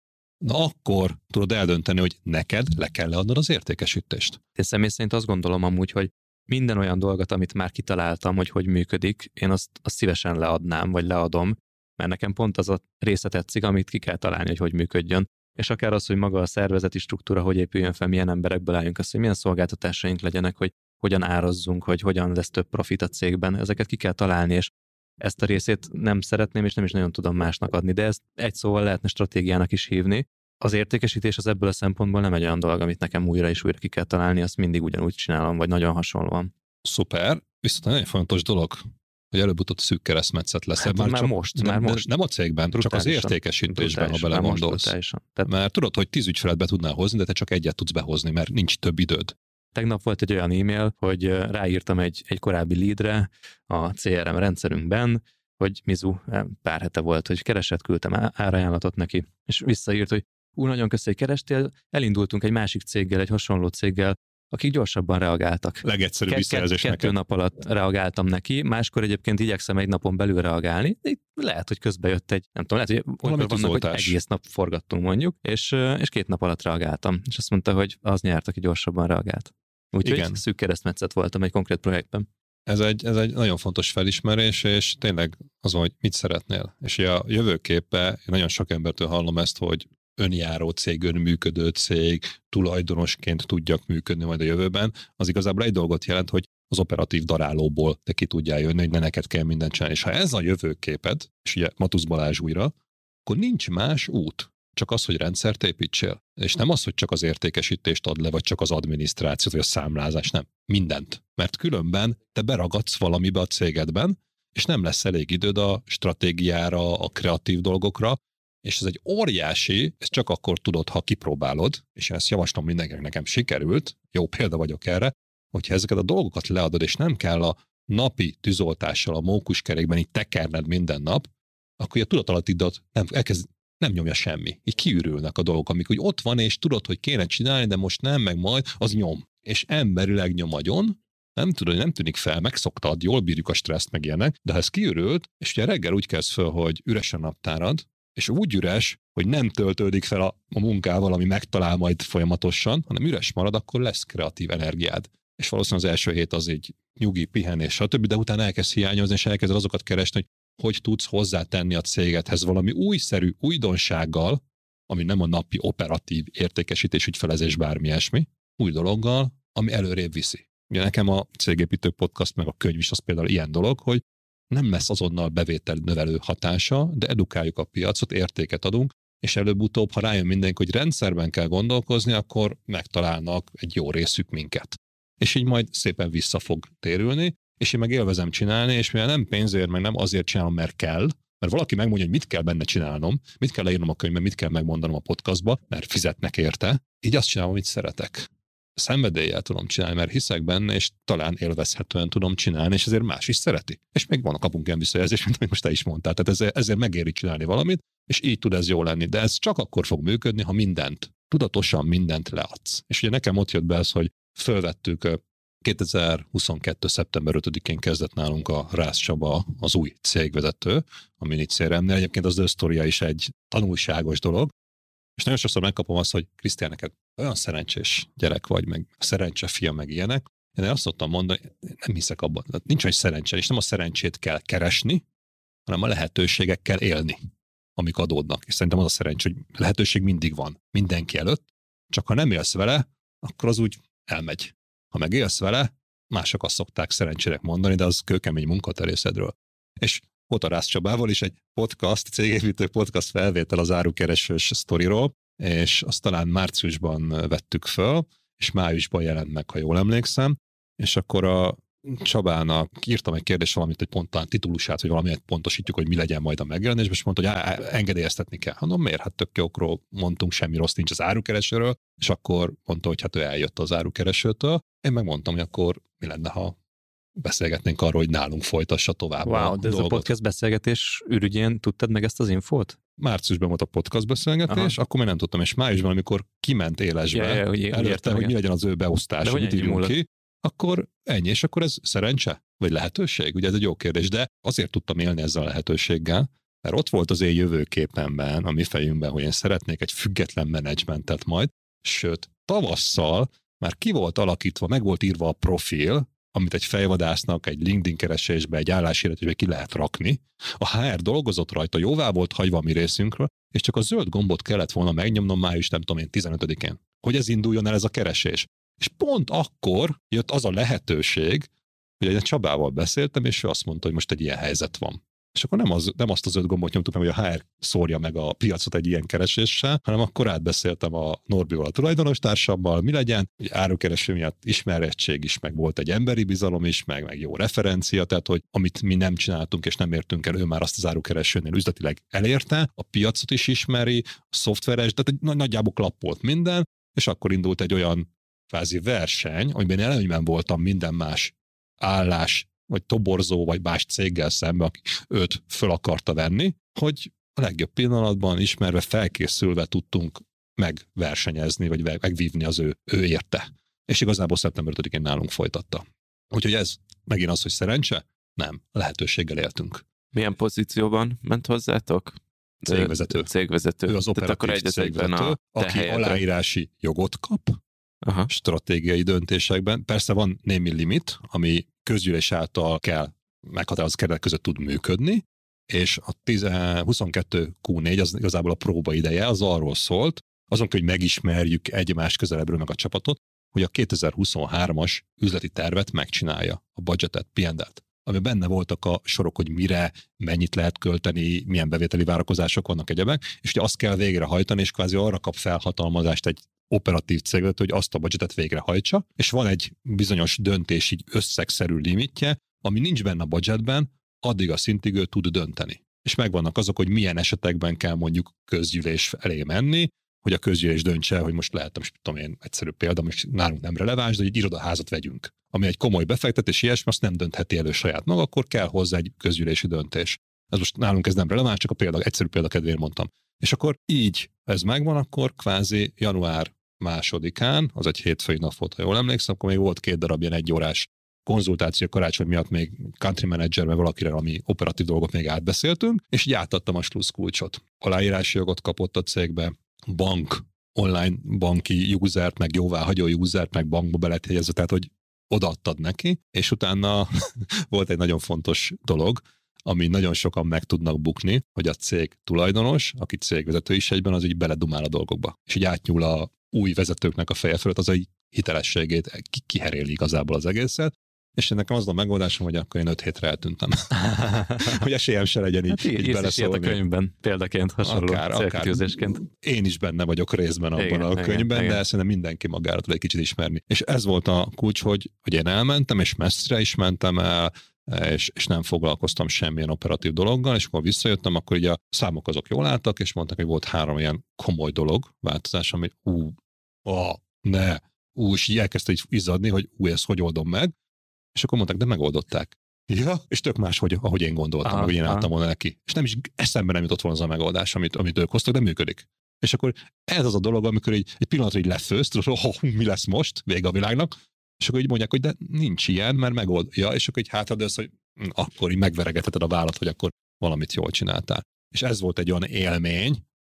na akkor tudod eldönteni, hogy neked le kell leadnod az értékesítést. Én személy szerint azt gondolom amúgy, hogy minden olyan dolgot, amit már kitaláltam, hogy hogy működik, én azt, azt szívesen leadnám, vagy leadom, mert nekem pont az a része tetszik, amit ki kell találni, hogy hogy működjön. És akár az, hogy maga a szervezeti struktúra hogy épüljön fel, milyen emberekből álljunk össze, hogy milyen szolgáltatásaink legyenek, hogy hogyan árazzunk, hogy hogyan lesz több profit a cégben, ezeket ki kell találni, és ezt a részét nem szeretném, és nem is nagyon tudom másnak adni, de ezt egy szóval lehetne stratégiának is hívni. Az értékesítés az ebből a szempontból nem egy olyan dolog, amit nekem újra és újra ki kell találni, azt mindig ugyanúgy csinálom, vagy nagyon hasonlóan. Szuper, viszont nagyon fontos dolog, hogy előbb-utóbb szűk keresztmetszet lesz. Hát, már, már csak, most, nem, már most. Nem a cégben, csak az értékesítésben, ha belegondolsz. Mert tudod, hogy tíz ügyfelet be tudnál hozni, de te csak egyet tudsz behozni, mert nincs több időd. Tegnap volt egy olyan e-mail, hogy ráírtam egy, egy korábbi leadre a CRM rendszerünkben, hogy Mizu pár hete volt, hogy keresett, küldtem árajánlatot neki, és visszaírt, hogy úr, nagyon köszönjük, kerestél, elindultunk egy másik céggel, egy hasonló céggel, akik gyorsabban reagáltak. Legegyszerűbb visszajelzés Kettő neked. nap alatt reagáltam neki, máskor egyébként igyekszem egy napon belül reagálni. De lehet, hogy közben jött egy, nem tudom, lehet, hogy Valami vannak, hogy egész nap forgattunk mondjuk, és, és két nap alatt reagáltam. És azt mondta, hogy az nyert, aki gyorsabban reagált. Úgyhogy szűk keresztmetszet voltam egy konkrét projektben. Ez egy, ez egy nagyon fontos felismerés, és tényleg az van, hogy mit szeretnél. És a jövőképpe, én nagyon sok embertől hallom ezt, hogy önjáró cég, önműködő cég, tulajdonosként tudjak működni majd a jövőben, az igazából egy dolgot jelent, hogy az operatív darálóból te ki tudjál jönni, hogy ne neked kell mindent csinálni. És ha ez a jövőképed, és ugye Matusz Balázs újra, akkor nincs más út, csak az, hogy rendszert építsél. És nem az, hogy csak az értékesítést ad le, vagy csak az adminisztrációt, vagy a számlázás, nem. Mindent. Mert különben te beragadsz valamibe a cégedben, és nem lesz elég időd a stratégiára, a kreatív dolgokra, és ez egy óriási, ezt csak akkor tudod, ha kipróbálod, és ezt javaslom mindenkinek, nekem sikerült, jó példa vagyok erre, hogyha ezeket a dolgokat leadod, és nem kell a napi tűzoltással a mókuskerékben így tekerned minden nap, akkor a tudatalatidat nem, elkezd, nem nyomja semmi. Így kiürülnek a dolgok, amik úgy ott van, és tudod, hogy kéne csinálni, de most nem, meg majd, az nyom. És emberileg nyom agyon, nem tudod, nem tűnik fel, megszoktad, jól bírjuk a stresszt, meg ilyenek, de ha ez kiürült, és ugye reggel úgy kezd föl, hogy üresen naptárad, és úgy üres, hogy nem töltődik fel a, a munkával, ami megtalál majd folyamatosan, hanem üres marad, akkor lesz kreatív energiád. És valószínűleg az első hét az egy nyugi, pihenés, stb., de utána elkezd hiányozni, és elkezded azokat keresni, hogy hogy tudsz hozzátenni a cégedhez valami újszerű újdonsággal, ami nem a napi operatív értékesítés, ügyfelezés, bármi ilyesmi, új dologgal, ami előrébb viszi. Ugye nekem a cégépítő podcast, meg a könyv is az például ilyen dolog, hogy nem lesz azonnal bevétel növelő hatása, de edukáljuk a piacot, értéket adunk, és előbb-utóbb, ha rájön mindenki, hogy rendszerben kell gondolkozni, akkor megtalálnak egy jó részük minket. És így majd szépen vissza fog térülni, és én meg élvezem csinálni, és mivel nem pénzért, meg nem azért csinálom, mert kell, Mert valaki megmondja, hogy mit kell benne csinálnom, mit kell leírnom a könyvben, mit kell megmondanom a podcastba, mert fizetnek érte. Így azt csinálom, amit szeretek. Szenvedéllyel tudom csinálni, mert hiszek benne, és talán élvezhetően tudom csinálni, és ezért más is szereti. És még van a kapunk ilyen visszajelzés, mint amit most te is mondtál. Tehát ezért, ezért megéri csinálni valamit, és így tud ez jó lenni. De ez csak akkor fog működni, ha mindent, tudatosan mindent leadsz. És ugye nekem ott jött be az, hogy fölvettük 2022. szeptember 5-én kezdett nálunk a Rász Csaba, az új cégvezető, a minicéremnél. Egyébként az ő is egy tanulságos dolog, és nagyon sokszor megkapom azt, hogy Krisztián, neked olyan szerencsés gyerek vagy, meg szerencse fia, meg ilyenek. Én azt szoktam mondani, nem hiszek abban. Nincs olyan szerencse, és nem a szerencsét kell keresni, hanem a lehetőségekkel élni, amik adódnak. És szerintem az a szerencsé, hogy lehetőség mindig van, mindenki előtt, csak ha nem élsz vele, akkor az úgy elmegy. Ha meg élsz vele, mások azt szokták szerencsére mondani, de az kőkemény munkaterészedről. És volt a Rász Csabával is egy podcast, cégépítő podcast felvétel az árukeresős sztoriról, és azt talán márciusban vettük föl, és májusban jelent meg, ha jól emlékszem, és akkor a Csabának írtam egy kérdést valamit, hogy pont talán titulusát, hogy valamit pontosítjuk, hogy mi legyen majd a megjelenés, és mondta, hogy engedélyeztetni kell. Mondom, miért? Hát tök jókról mondtunk, semmi rossz nincs az árukeresőről, és akkor mondta, hogy hát ő eljött az árukeresőtől. Én megmondtam, hogy akkor mi lenne, ha beszélgetnénk arról, hogy nálunk folytassa tovább wow, a de ez dolgot. a podcast beszélgetés ürügyén tudtad meg ezt az infót? Márciusban volt a podcast beszélgetés, Aha. akkor még nem tudtam, és májusban, amikor kiment élesbe, Ja, ja, hogy- előtte, értem, hogy mi legyen az ő beosztás, mit írjunk ki, akkor ennyi, és akkor ez szerencse? Vagy lehetőség? Ugye ez egy jó kérdés, de azért tudtam élni ezzel a lehetőséggel, mert ott volt az én jövőképemben, a mi fejünkben, hogy én szeretnék egy független menedzsmentet majd, sőt, tavasszal már ki volt alakítva, meg volt írva a profil, amit egy fejvadásznak egy LinkedIn keresésbe, egy álláshirdetésbe ki lehet rakni. A HR dolgozott rajta, jóvá volt hagyva a mi részünkről, és csak a zöld gombot kellett volna megnyomnom május, nem tudom én, 15-én, hogy ez induljon el ez a keresés. És pont akkor jött az a lehetőség, hogy egy Csabával beszéltem, és ő azt mondta, hogy most egy ilyen helyzet van. És akkor nem, az, nem azt az öt gombot nyomtuk meg, hogy a HR szórja meg a piacot egy ilyen kereséssel, hanem akkor átbeszéltem a Norbival, a tulajdonos társammal, mi legyen, hogy árukereső miatt ismerettség is, meg volt egy emberi bizalom is, meg, meg jó referencia, tehát hogy amit mi nem csináltunk és nem értünk el, ő már azt az árukeresőnél üzletileg elérte, a piacot is ismeri, a szoftveres, tehát egy nagy- nagyjából klappolt minden, és akkor indult egy olyan kvázi verseny, amiben előnyben voltam minden más állás, vagy toborzó, vagy más céggel szemben, aki őt föl akarta venni, hogy a legjobb pillanatban ismerve, felkészülve tudtunk megversenyezni, vagy megvívni az ő, ő érte. És igazából szeptember 5-én nálunk folytatta. Úgyhogy ez megint az, hogy szerencse? Nem. Lehetőséggel éltünk. Milyen pozícióban ment hozzátok? Cégvezető. Cégvezető. Ő az Tehát operatív akkor egy az egyben cégvezető, a aki aláírási jogot kap, Aha. stratégiai döntésekben. Persze van némi limit, ami közgyűlés által kell meghatározott keretek között tud működni, és a 10, 22 Q4 az igazából a próba ideje, az arról szólt, azon, hogy megismerjük egymás közelebbről meg a csapatot, hogy a 2023-as üzleti tervet megcsinálja, a budgetet, P&L-t ami benne voltak a sorok, hogy mire, mennyit lehet költeni, milyen bevételi várakozások vannak egyebek, és ugye azt kell végrehajtani, és kvázi arra kap felhatalmazást egy operatív cégvet, hogy azt a budgetet végrehajtsa, és van egy bizonyos döntés így összegszerű limitje, ami nincs benne a budgetben, addig a szintig ő tud dönteni. És megvannak azok, hogy milyen esetekben kell mondjuk közgyűlés elé menni, hogy a közgyűlés döntse, hogy most lehet, most tudom én, egyszerű példa, most nálunk nem releváns, de egy irodaházat vegyünk. Ami egy komoly befektetés, ilyesmi, azt nem döntheti elő saját maga, akkor kell hozzá egy közgyűlési döntés. Ez most nálunk ez nem releváns, csak a példa, egyszerű példa kedvéért mondtam. És akkor így ez megvan, akkor kvázi január másodikán, az egy hétfői nap volt, ha jól emlékszem, akkor még volt két darab ilyen egyórás konzultáció karácsony miatt még country manager, vagy valakire, ami operatív dolgot még átbeszéltünk, és így átadtam a slusz kulcsot. Aláírási jogot kapott a cégbe, bank, online banki usert, meg jóváhagyó usert, meg bankba belethelyezve, tehát hogy odaadtad neki, és utána volt egy nagyon fontos dolog, ami nagyon sokan meg tudnak bukni, hogy a cég tulajdonos, aki cégvezető is egyben, az így beledumál a dolgokba. És így átnyúl a új vezetőknek a feje fölött, az egy hitelességét ki- kiheréli igazából az egészet, és nekem az a megoldásom, hogy akkor én öt hétre eltűntem. hogy esélyem se legyen így, Hát így így ilyet a beleszólni. könyvben, példaként, hasonló Akár, akár. Én is benne vagyok részben abban Igen, a igen, könyvben, igen. de szerintem mindenki magára tud egy kicsit ismerni. És ez volt a kulcs, hogy, hogy én elmentem, és messzire is mentem el, és, és nem foglalkoztam semmilyen operatív dologgal, és akkor visszajöttem, akkor ugye a számok azok jól álltak, és mondtak, hogy volt három ilyen komoly dolog, változás, ami ú, a, ne, ú, és így elkezdte így izzadni, hogy ú, ezt hogy oldom meg, és akkor mondták, de megoldották. Ja, és tök más, hogy, ahogy én gondoltam, aha, hogy én álltam volna neki. És nem is eszembe nem jutott volna az a megoldás, amit, amit ők hoztak, de működik. És akkor ez az a dolog, amikor egy, egy pillanatra így lefősz, tudod, hogy oh, mi lesz most, vége a világnak, és akkor így mondják, hogy de nincs ilyen, mert megoldja, és akkor így az, hogy hm, akkor így megveregetheted a vállat, hogy akkor valamit jól csináltál. És ez volt egy olyan élmény,